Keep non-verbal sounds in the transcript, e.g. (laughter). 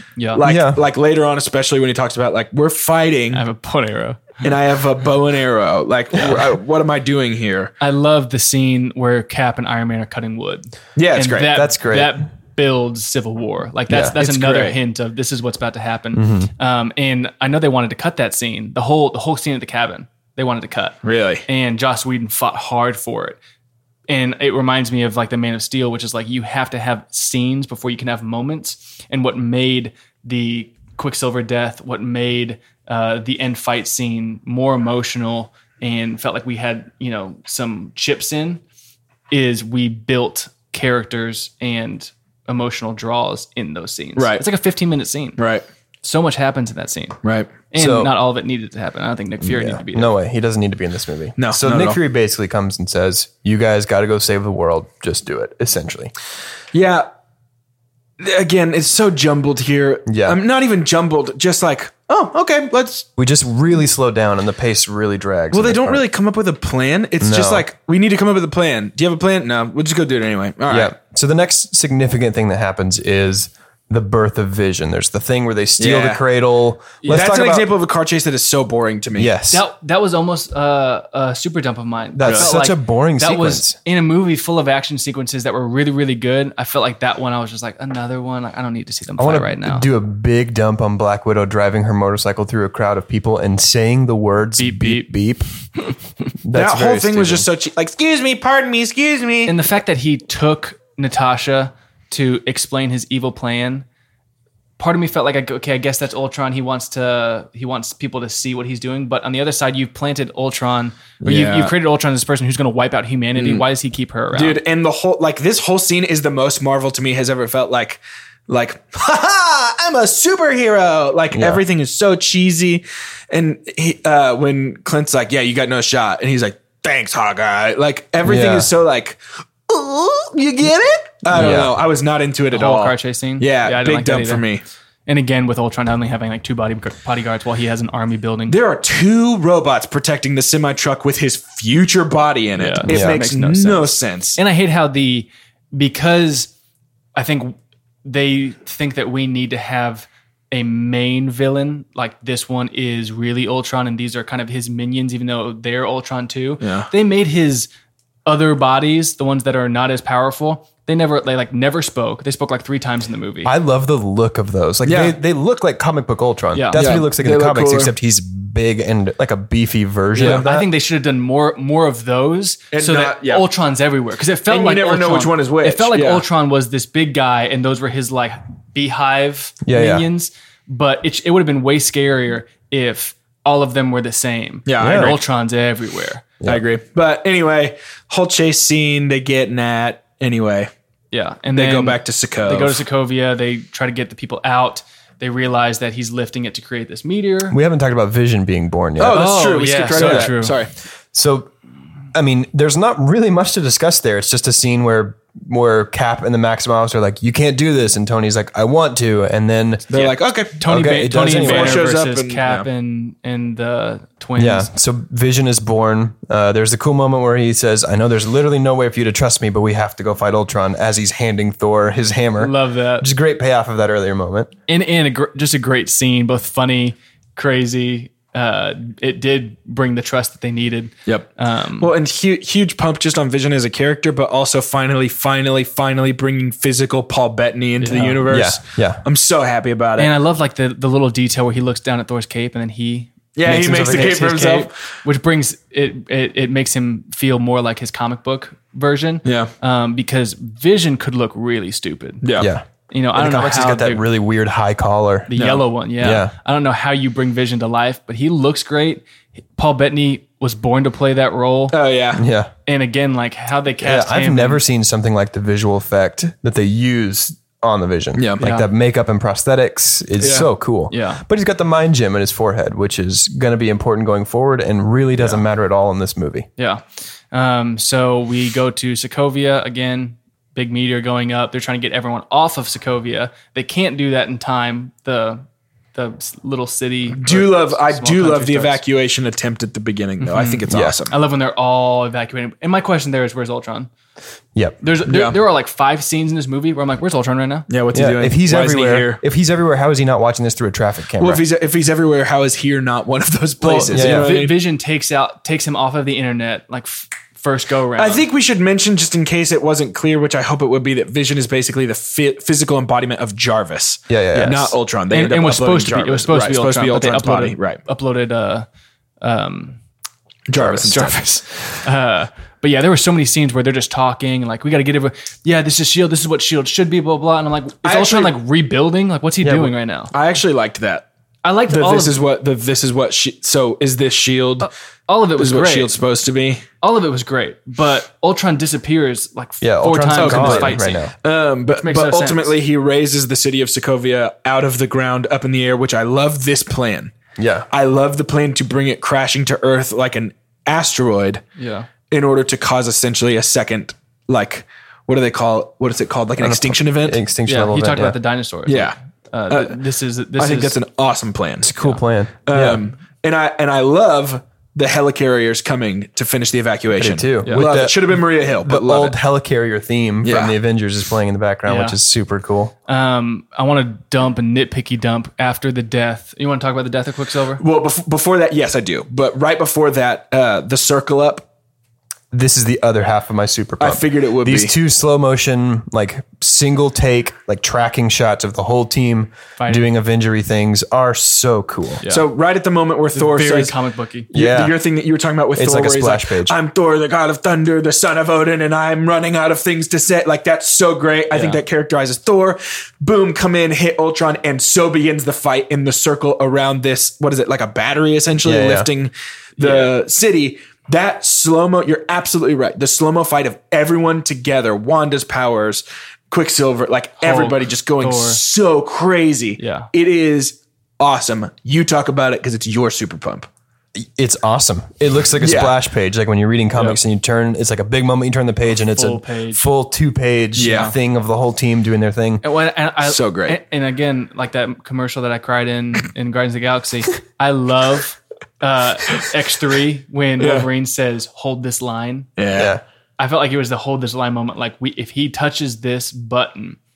yeah Like Yeah. like later on, especially when he talks about like we're (laughs) fighting i have a point arrow and I have a bow and arrow. Like I- what am I doing here? i love the scene where cap and iron man are cutting wood Yeah, it's And great. that- That's great. that builds civil war like that's Yeah, that's it's another great. Mm-hmm. hint of this is what's about to happen um and i know they wanted to cut that scene the whole the whole scene at the cabin they wanted to cut really. and Joss Whedon fought hard for it. And it reminds me of like the Man of Steel, which is like you have to have scenes before you can have moments. And what made the Quicksilver death, what made uh, the end fight scene more emotional and felt like we had you know some chips in, is we built characters and emotional draws in those scenes. Right. it's like a 15 minute scene. Right. So much happens in that scene. Right. And So- not all of it needed to happen. I don't think Nick Fury needed to be there. No way. He doesn't need to be in this movie. No, So not at Nick all. Fury basically comes and says, "You guys got to go save the world. Just do it." Essentially. Yeah. Again, it's so jumbled here. Yeah. I'm not even jumbled, just like, oh, okay, let's. We just really slow down and the pace really drags. Well, in they this don't part. really come up with a plan. It's just No. like, we need to come up with a plan. Do you have a plan? No, we'll just go do it anyway. All right. Yeah. So the next significant thing that happens is the birth of Vision. There's the thing where they steal Yeah. the cradle. Let's That's talk an about- example of a car chase that is so boring to me. Yes. That, that was almost uh, a super dump of mine. That's I felt such a boring that sequence. was in a movie full of action sequences that were really, really good. I felt like that one. I was just like another one. Like, I don't need to see them I fight want right now. to do a big dump on Black Widow driving her motorcycle through a crowd of people and saying the words Beep, beep beep. That's That whole very thing stupid. was just so cheap. Like, excuse me, pardon me, excuse me. and the fact that he took Natasha to explain his evil plan, part of me felt like, okay, I guess that's Ultron. He wants to, he wants people to see what he's doing. But on the other side, you've planted Ultron, or Yeah. Mm. you've, you've created Ultron as this person who's going to wipe out humanity. Why does he keep her around? dude and the whole like this whole scene is the most marvel to me has ever felt like like (laughs) ha ha i'm a superhero like everything is so cheesy and he, uh when clint's like yeah you got no shot and he's like thanks hawkeye like everything Yeah. is so like Ooh, you get it i don't Yeah. know i was not into it at whole all car chase scene? yeah, Yeah, I didn't big like that dump for either. me And again, with Ultron only having like two body bodyguards while he has an army building. there are two robots protecting the semi truck with his future body in it. Yeah. It Yeah. makes, Makes no no, sense. sense. and I hate how the because I think they think that we need to have a main villain like this one is really Ultron and these are kind of his minions even though they're Ultron too. Yeah. They made his other bodies, the ones that are not as powerful, they never they like never spoke. They spoke like 3 times in the movie. I love the look of those. Like Yeah. they, they look like comic book Ultron. Yeah. That's what Yeah. he looks like They in the look comics, cooler. except he's big and like a beefy version Yeah, of that. I think they should have done more more of those And so not- that yeah. Ultron's everywhere because it felt And you like never know Ultron- which one is which, It felt like yeah. Ultron was this big guy and those were his like beehive Yeah, yeah. minions, but it, sh- it would have been way scarier if all of them were the same. Yeah, I and agree. Ultron's everywhere. I agree. But anyway, whole chase scene, they get Nat. Anyway, Yeah, and they then go back to Sokovia. They go to Sokovia. They try to get the people out. They realize that he's lifting it to create this meteor. we haven't talked about Vision being born yet. Oh, that's Oh, true. We yeah, skipped right so over that. true. Sorry. So, I mean, there's not really much to discuss there. It's just a scene where where Cap and the Maximoffs are like, "You can't do this," and Tony's like, "I want to," and then They're like, okay, Tony, Okay, Ba- it Tony does and anyway. Banner Shows up versus and- Cap yeah. and and the twins. yeah. So Vision is born. Uh, there's the cool moment where he says, "I know there's literally no way for you to trust me, but we have to go fight Ultron." As he's handing Thor his hammer, Love that. Just great payoff of that earlier moment. and and a gr- just a great scene, both funny, crazy. Uh, it did bring the trust that they needed. Yep. well, and hu- huge pump just on Vision as a character, but also finally, finally, finally bringing physical Paul Bettany into the universe. Yeah, yeah. I'm so happy about it. And I love like the the little detail where he looks down at Thor's cape and then he yeah, he himself makes the a cape takes for his himself. cape, which brings it, it it makes him feel more like his comic book version. Yeah. Um, because Vision could look really stupid. Yeah. Yeah, You know, I in don't the know comics, he's how got they- that really weird high collar. the yellow one. Yeah. Yeah. I don't know how you bring Vision to life, but he looks great. Paul Bettany was born to play that role. Oh yeah. yeah, and again, like how they yeah. cast him. I've never seen something like the visual effect that they use on the Vision. Yeah. like Yeah. that makeup and prosthetics is so cool. Yeah. but he's got the mind gem in his forehead, which is going to be important going forward, and really doesn't matter at all in this movie. Yeah. Um, so we go to Sokovia again. Big meteor going up. They're trying to get everyone off of Sokovia. They can't do that in time. The the s- little city. Do love. I Small do love country the starts. evacuation attempt at the beginning, though. I think it's awesome. I love when they're all evacuating. And my question there is, where's Ultron? Yep. There's there, Yeah. there are like five scenes in this movie where I'm like, where's Ultron right now? Yeah, what's Yeah, he doing? if he's Why isn't he everywhere, here? if he's everywhere, how is he not watching this through a traffic camera? well, if he's if he's everywhere, how is here not one of those places? yeah, You know yeah. what I Vi- mean? Vision takes out takes him off of the internet like f- first go round. I think we should mention, just in case it wasn't clear, which I hope it would be, that Vision is basically the fi- physical embodiment of Jarvis. Yeah, yeah, yeah. Not Ultron. They and, ended and up was supposed to uploading be it was supposed Jarvis. to be Ultron, but Right, they supposed uploaded to be Ultron's body. uploaded Right. uh Jarvis. and stuff. Jarvis. Uh, but yeah, there were so many scenes where they're just talking, like we got to get everyone. Yeah, this is Shield. E This is what Shield should be. Blah blah. And I'm like, is I Ultron actually- like rebuilding? Like, what's he doing right now? I actually liked that. I liked That all this of is what the this is what she, so is E this shield all of it this was is what great. shield's E supposed to be. All of it was great, but Ultron disappears like yeah, four Ultron's times in gone this fight right scene. now. Um, but makes but no sense. ultimately he raises the city of Sokovia out of the ground up in the air, which I love this plan. Yeah. I love the plan to bring it crashing to Earth like an asteroid Yeah. in order to cause essentially a second, like, what do they call? What is it called? Like an extinction event. Extinction Yeah. level. You event, talked yeah. about the dinosaurs. yeah, Uh, th- this is this I think is that's an awesome plan. cool plan. Um, and I and I love the helicarriers coming to finish the evacuation too. Yeah. Love With it. the- Should have been Maria Hill, the but love old it. helicarrier theme Yeah. from the Avengers is playing in the background, Yeah. which is super cool. Um, I want to dump a nitpicky dump after the death. You want to talk about the death of Quicksilver? Well, bef- before that, yes, I do. But right before that, uh, the circle up. This is the other half of my super. Pump. figured it would Um, These be. two slow motion, like single take, like tracking shots of the whole team doing Avengery things are so cool. So right at the moment where Thor Very says, comic booky. you- Yeah. your thing that you were talking about with It's Thor, like a where he's splash page. I'm Thor, the god of thunder, the son of Odin, and I'm running out of things to say. Like that's so great. I think that characterizes Thor. Boom, come in, hit Ultron, and so begins the fight in the circle around this. What is it? Like a battery, essentially Yeah, yeah. lifting the city. That slow mo. You're absolutely right. The slow mo fight of everyone together. Wanda's powers, Quicksilver, like everybody just going Thor. so crazy. Yeah. it is awesome. You talk about it because it's your super pump. It's awesome. It looks like a Yeah. splash page, like when you're reading comics and you turn. It's like a big moment. You turn the page and it's Full a page. full two page Yeah. thing of the whole team doing their thing. And when- and I- So great. And, and again, like that commercial that I cried in in Guardians of the Galaxy, I love uh, X3 when Wolverine says, hold this line. Yeah. I felt like it was the hold this line moment. Like, we if he touches this button,